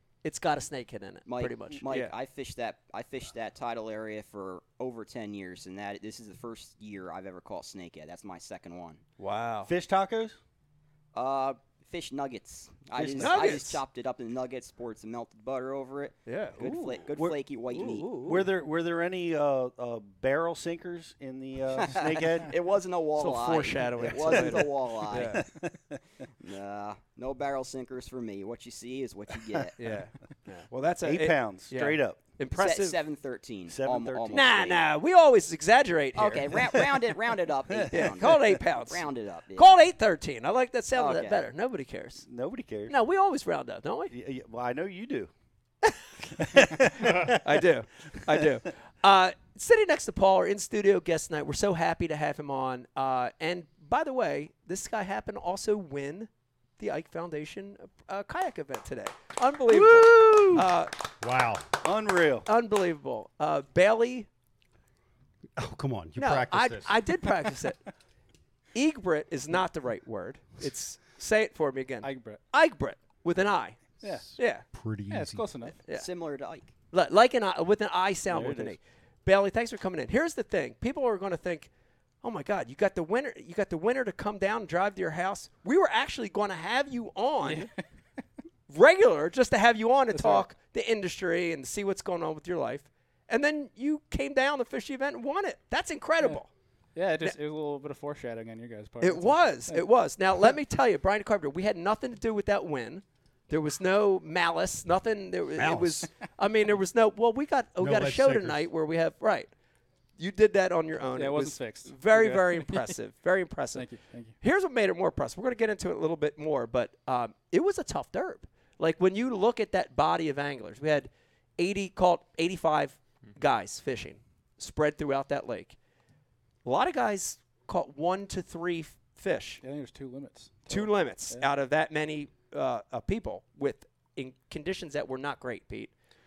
it's got a snakehead in it, Mike, pretty much. Mike, yeah. I fished that. I fished that tidal area for over ten years, and that this is the first year I've ever caught snakehead. That's my second one. wow. Fish tacos. Uh, fish nuggets. I, Fish just, I nuggets. just chopped it up in nuggets, poured some melted butter over it. Yeah, Good, ooh. fla- good We're- flaky white meat. Were there were there any uh, uh, barrel sinkers in the uh, snakehead? It wasn't a walleye. little foreshadowing It to wasn't a it. walleye. Nah, no barrel sinkers for me. What you see is what you get. Yeah. Well, that's a, Eight it- pounds yeah. straight up. Impressive. Seven thirteen. 713. Nah, nah. We always exaggerate here. Okay, round, round it, round it up. Eight Yeah, pound. call it eight pounds. Round it up. yeah. Call it eight thirteen. I like that sound of that Okay. better. Nobody cares. Nobody cares. No, we always round up, don't we? Y- y- well, I know you do. I do. I do. Uh, sitting next to Paul, our in studio guest tonight. We're so happy to have him on. Uh, and by the way, this guy happened to also win the Ike Foundation uh, kayak event today. Unbelievable. Uh, Wow. Unreal. unbelievable. Uh, Bailey Oh, come on. You No, practice I, this. I did practice it. Egbert is not the right word. It's say it for me again. Egbert. Egbert with an I. Yeah. Yeah. Pretty Yeah, it's easy. close enough. Yeah. Similar to Ike. Li- Like an I with an I sound There with it an is. E. Bailey, thanks for coming in. Here's the thing. People are gonna think, Oh my God, you got the winner you got the winner to come down and drive to your house. We were actually gonna have you on regular just to have you on to talk the industry and see what's going on with your life. And then you came down the fishy event and won it. That's incredible. Yeah, it just it was a little bit of foreshadowing on your guys' part. It That's all. was. It was. Now let me tell you, Brian Carpenter, we had nothing to do with that win. There was no malice, nothing. There, wa- It was. I mean, there was no. Well, we got we No got a leg show shakers. tonight where we have right. You did that on your own. Yeah, it was wasn't fixed. Very, Okay. very impressive. Very impressive. Thank you, thank you. Here's what made it more impressive. We're going to get into it a little bit more, but um, it was a tough derb. Like when you look at that body of anglers, we had 80 called 85 Mm-hmm. guys fishing, spread throughout that lake. A lot of guys caught one to three f- fish I think there's two limits. two limits out of that many uh, uh, people with in conditions that were not great, Pete.